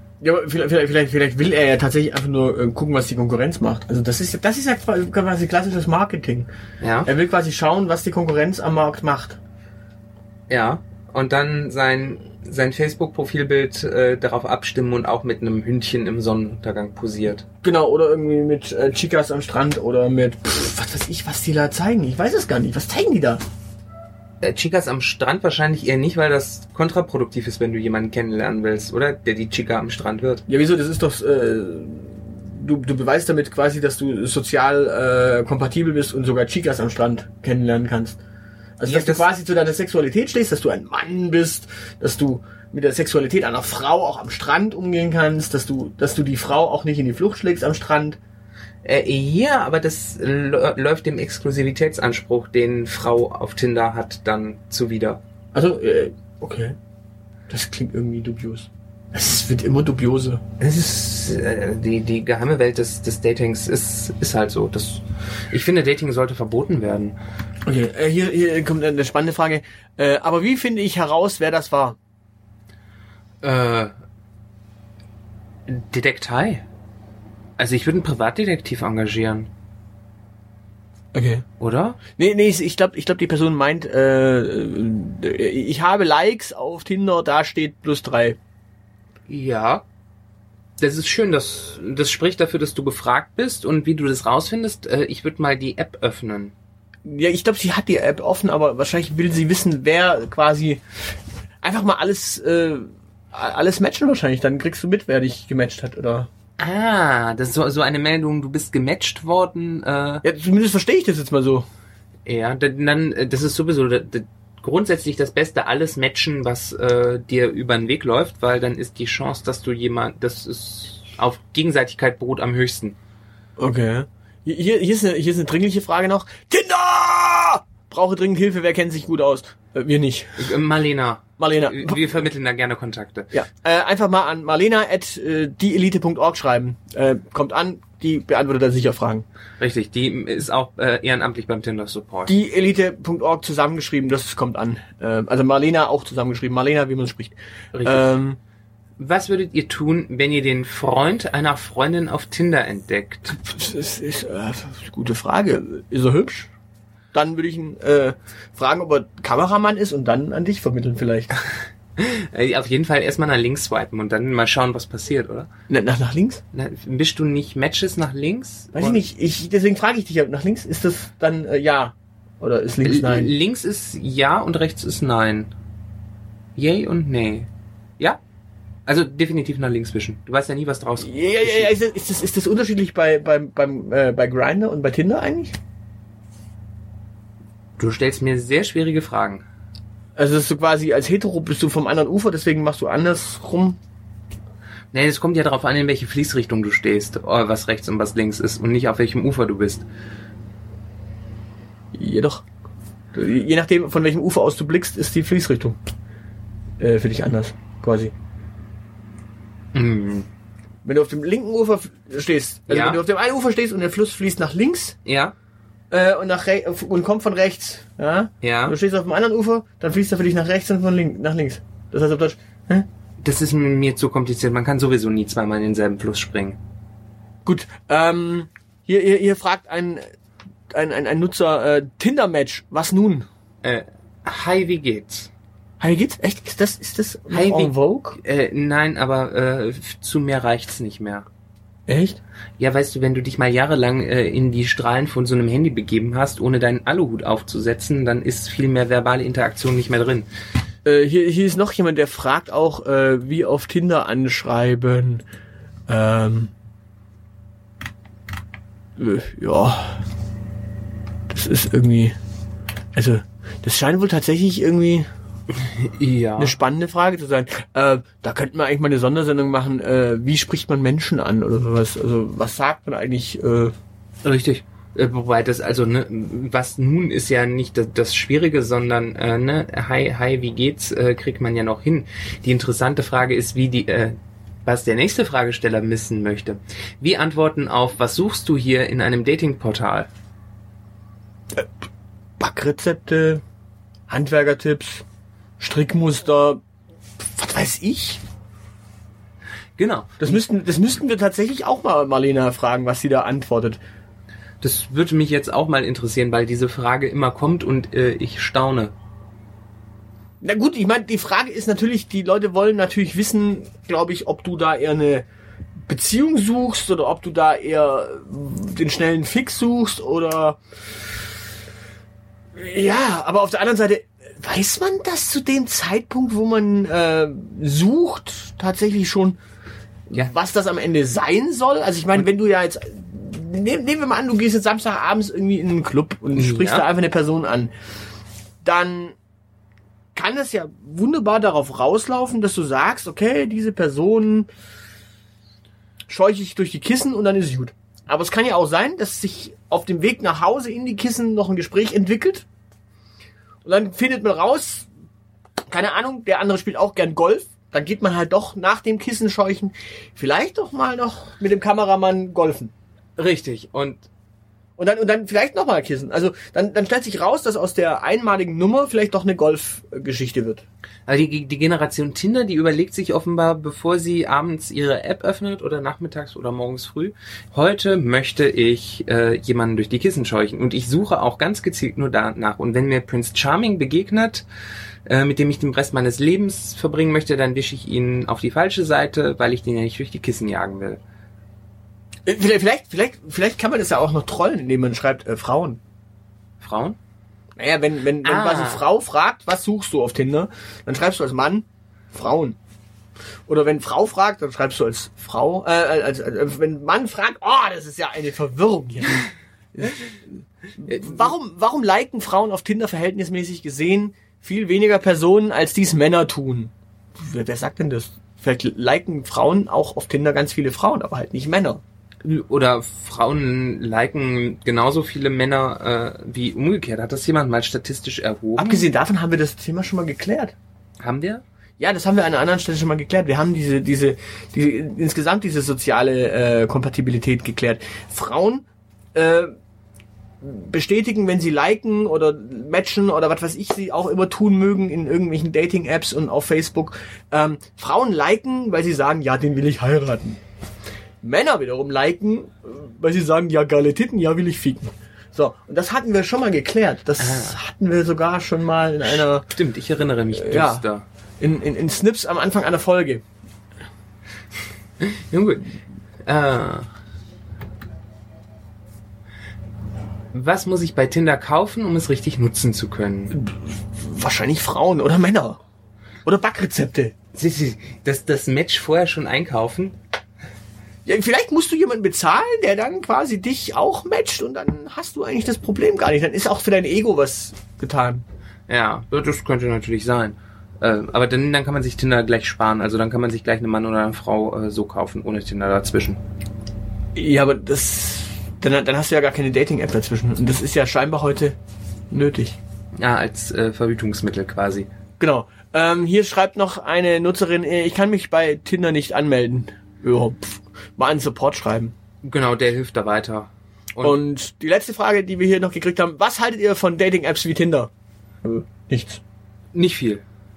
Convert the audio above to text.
Ja, aber vielleicht, vielleicht, vielleicht, vielleicht will er ja tatsächlich einfach nur äh, gucken, was die Konkurrenz macht. Also das ist ja- das ist ja quasi- quasi klassisches Marketing. Ja. Er will quasi schauen, was die Konkurrenz am Markt macht. Äh, Ja. Und dann sein, sein Facebook-Profilbild äh, darauf abstimmen und auch mit einem Hündchen im Sonnenuntergang posiert. Genau, oder irgendwie mit äh, Chicas am Strand oder mit pff, was weiß ich, was die da zeigen. Ich weiß es gar nicht. Was zeigen die da? Äh, Chicas am Strand wahrscheinlich eher nicht, weil das kontraproduktiv ist, wenn du jemanden kennenlernen willst, oder? Der die Chica am Strand wird. Ja, wieso? Das ist doch. Äh, du, du beweist damit quasi, dass du sozial äh, kompatibel bist und sogar Chicas am Strand kennenlernen kannst. Also, Ja, dass du das- quasi zu deiner Sexualität stehst, dass du ein Mann bist, dass du mit der Sexualität einer Frau auch am Strand umgehen kannst, dass du, dass du die Frau auch nicht in die Flucht schlägst am Strand. Äh, ja, aber das lä- läuft dem Exklusivitätsanspruch, den Frau auf Tinder hat, dann zuwider. Also, äh, okay. Das klingt irgendwie dubios. Es wird immer dubiose. Es ist äh, die, die geheime Welt des, des Datings ist, ist halt so. Das, ich finde, Dating sollte verboten werden. Okay, äh, hier, hier kommt eine spannende Frage. Äh, aber wie finde ich heraus, wer das war? Äh, Detektei. Also ich würde einen Privatdetektiv engagieren, Okay. oder? Nee, nee, ich glaube, ich glaub, die Person meint, äh, äh, ich habe Likes auf Tinder, da steht plus drei. Ja. Das ist schön, das, das spricht dafür, dass du befragt bist und wie du das rausfindest. Äh, ich würde mal die App öffnen. Ja, ich glaube, sie hat die App offen, aber wahrscheinlich will sie wissen, wer quasi einfach mal alles, äh, alles matchen wahrscheinlich. Dann kriegst du mit, wer dich gematcht hat, oder? Ah, das ist so, so eine Meldung, du bist gematcht worden. Äh, Ja, zumindest verstehe ich das jetzt mal so. ja, dann, dann, äh, das ist sowieso da- da- grundsätzlich das Beste, alles matchen, was äh, dir über den Weg läuft, weil dann ist die Chance, dass du jemand, das ist auf Gegenseitigkeit beruht am höchsten. Okay. Hier, hier, hier ist, eine, hier ist eine dringliche Frage noch. Tinder! Brauche dringend Hilfe, wer kennt sich gut aus? Äh, wir nicht. Äh, Marlena, Marlena. äh, wir vermitteln da gerne Kontakte. Ja, äh, einfach mal an äh, marlena.dieelite.org schreiben. Äh, kommt an, die beantwortet dann sicher Fragen. Richtig, die ist auch äh, ehrenamtlich beim Tinder Support. Dieelite.org zusammengeschrieben, das kommt an. Äh, also Marlena auch zusammengeschrieben. Marlena, wie man es spricht. Richtig. Ähm, Was würdet ihr tun, wenn ihr den Freund einer Freundin auf Tinder entdeckt? das ist, ist äh, gute Frage. Ist er hübsch? Dann würde ich ihn äh, fragen, ob er Kameramann ist und dann an dich vermitteln vielleicht. Äh, auf jeden Fall erstmal nach links swipen und dann mal schauen, was passiert, oder? Na, nach, nach links? Na, mischst du nicht Matches nach links? Weiß ich nicht. Ich, deswegen frage ich dich ja. Nach links ist das dann äh, ja. Oder ist links Nein. nein? Links ist ja und rechts ist nein. Yay und nee. Ja? Also definitiv nach links wischen. Du weißt ja nie, was draus Ja, ja, ja, ja. Ist, das, ist, das, ist das unterschiedlich bei, beim, beim, äh, bei Grindr und bei Tinder eigentlich? Du stellst mir sehr schwierige Fragen. Also, dass du quasi als Hetero bist du vom anderen Ufer, deswegen machst du andersrum. Nee, es kommt ja darauf an, in welche Fließrichtung du stehst, äh, was rechts und was links ist und nicht auf welchem Ufer du bist. Jedoch, je nachdem, von welchem Ufer aus du blickst, ist die Fließrichtung äh, für dich anders, quasi. Mhm. Wenn du auf dem linken Ufer f- stehst, also Ja. wenn du auf dem einen Ufer stehst und der Fluss fließt nach links Ja? äh, und, nach re- und kommt von rechts, ja? Ja? Du stehst auf dem anderen Ufer, dann fließt er für dich nach rechts und von link nach links. Das heißt auf Deutsch, hä? Das ist mir zu kompliziert. Man kann sowieso nie zweimal in denselben Fluss springen. Gut, ähm, hier, hier, hier fragt ein, ein, ein, ein Nutzer, äh, Tinder-Match, was nun? Äh, hi, wie geht's? Hi, wie geht's? Echt? Ist das, ist das noch Hi, wie- en vogue? Äh, nein, aber äh, f- zu mir reicht's nicht mehr. Echt? Ja, weißt du, wenn du dich mal jahrelang äh, in die Strahlen von so einem Handy begeben hast, ohne deinen Aluhut aufzusetzen, dann ist viel mehr verbale Interaktion nicht mehr drin. Äh, hier, hier ist noch jemand, der fragt auch, äh, wie auf Tinder anschreiben. Ähm, äh, ja, das ist irgendwie, also, das scheint wohl tatsächlich irgendwie Ja. eine Ah. spannende Frage zu sein. Äh, da könnten wir eigentlich mal eine Sondersendung machen, äh, wie spricht man Menschen an oder sowas? Also, was sagt man eigentlich? Äh, Richtig. Äh, Wobei das, also, ne, was nun ist ja nicht das, das Schwierige, sondern, äh, ne, hi, hi, wie geht's, äh, kriegt man ja noch hin. Die interessante Frage ist, wie die, äh, was der nächste Fragesteller missen möchte. Wie antworten auf, was suchst du hier in einem Datingportal? Backrezepte, Handwerkertipps, Strickmuster, was weiß ich. Genau. Das müssten, das müssten wir tatsächlich auch mal Marlena fragen, was sie da antwortet. Das würde mich jetzt auch mal interessieren, weil diese Frage immer kommt und äh, ich staune. Na gut, ich meine, die Frage ist natürlich, die Leute wollen natürlich wissen, glaube ich, ob du da eher eine Beziehung suchst oder ob du da eher den schnellen Fix suchst oder ja, aber auf der anderen Seite weiß man das zu dem Zeitpunkt, wo man äh, sucht, tatsächlich schon, Ja. was das am Ende sein soll? Also ich meine, wenn du ja jetzt nehm, nehmen wir mal an, du gehst jetzt Samstagabends irgendwie in einen Club und sprichst Ja. da einfach eine Person an, dann kann es ja wunderbar darauf rauslaufen, dass du sagst, okay, diese Person scheuche ich durch die Kissen und dann ist gut. Aber es kann ja auch sein, dass sich auf dem Weg nach Hause in die Kissen noch ein Gespräch entwickelt. Und dann findet man raus, keine Ahnung, der andere spielt auch gern Golf. Dann geht man halt doch nach dem Kissenscheuchen vielleicht doch mal noch mit dem Kameramann golfen. Richtig. Und Und dann, und dann vielleicht nochmal Kissen. Also dann, dann stellt sich raus, dass aus der einmaligen Nummer vielleicht doch eine Golfgeschichte wird. Also die, die Generation Tinder, die überlegt sich offenbar, bevor sie abends ihre App öffnet oder nachmittags oder morgens früh, heute möchte ich äh, jemanden durch die Kissen scheuchen. Und ich suche auch ganz gezielt nur danach. Und wenn mir Prince Charming begegnet, äh, mit dem ich den Rest meines Lebens verbringen möchte, dann wische ich ihn auf die falsche Seite, weil ich den ja nicht durch die Kissen jagen will. Äh, Vielleicht, vielleicht, vielleicht, vielleicht kann man das ja auch noch trollen, indem man schreibt, äh, Frauen. Frauen? Naja, wenn, wenn, wenn Ah. quasi Frau fragt, was suchst du auf Tinder, dann schreibst du als Mann Frauen. Oder wenn Frau fragt, dann schreibst du als Frau, äh, als, als, als, wenn Mann fragt, oh, das ist ja eine Verwirrung hier. warum, warum liken Frauen auf Tinder verhältnismäßig gesehen viel weniger Personen, als dies Männer tun? Wer, wer sagt denn das? Vielleicht liken Frauen auch auf Tinder ganz viele Frauen, aber halt nicht Männer. Oder Frauen liken genauso viele Männer äh, wie umgekehrt. Hat das jemand mal statistisch erhoben? Abgesehen davon haben wir das Thema schon mal geklärt. Haben wir? Ja, das haben wir an einer anderen Stelle schon mal geklärt. Wir haben diese, diese, diese insgesamt diese soziale äh, Kompatibilität geklärt. Frauen äh, bestätigen, wenn sie liken oder matchen oder was weiß ich, sie auch immer tun mögen in irgendwelchen Dating-Apps und auf Facebook. Ähm, Frauen liken, weil sie sagen, ja, den will ich heiraten. Männer wiederum liken, äh, weil sie sagen, ja, geile Titten, ja, will ich ficken. So, und das hatten wir schon mal geklärt. Das hatten wir sogar schon mal in einer Stimmt, ich erinnere mich Ja. düster. in, in, in Snips am Anfang einer Folge. Ja. gut. Äh, was muss ich bei Tinder kaufen, um es richtig nutzen zu können? Wahrscheinlich Frauen oder Männer. Oder Backrezepte. Das, das Match vorher schon einkaufen? Ja, vielleicht musst du jemanden bezahlen, der dann quasi dich auch matcht und dann hast du eigentlich das Problem gar nicht. Dann ist auch für dein Ego was getan. Ja, das könnte natürlich sein. Äh, aber dann, dann kann man sich Tinder gleich sparen. Also dann kann man sich gleich einen Mann oder eine Frau äh, so kaufen, ohne Tinder dazwischen. Ja, aber das. Dann, dann hast du ja gar keine Dating-App dazwischen. Und das ist ja scheinbar heute nötig. Ja, als äh, Verhütungsmittel quasi. Genau. Ähm, hier schreibt noch eine Nutzerin, äh, ich kann mich bei Tinder nicht anmelden. Ja, pf, mal an Support schreiben. Genau, der hilft da weiter. Und, Und die letzte Frage, die wir hier noch gekriegt haben, was haltet ihr von Dating-Apps wie Tinder? Nichts. nicht viel.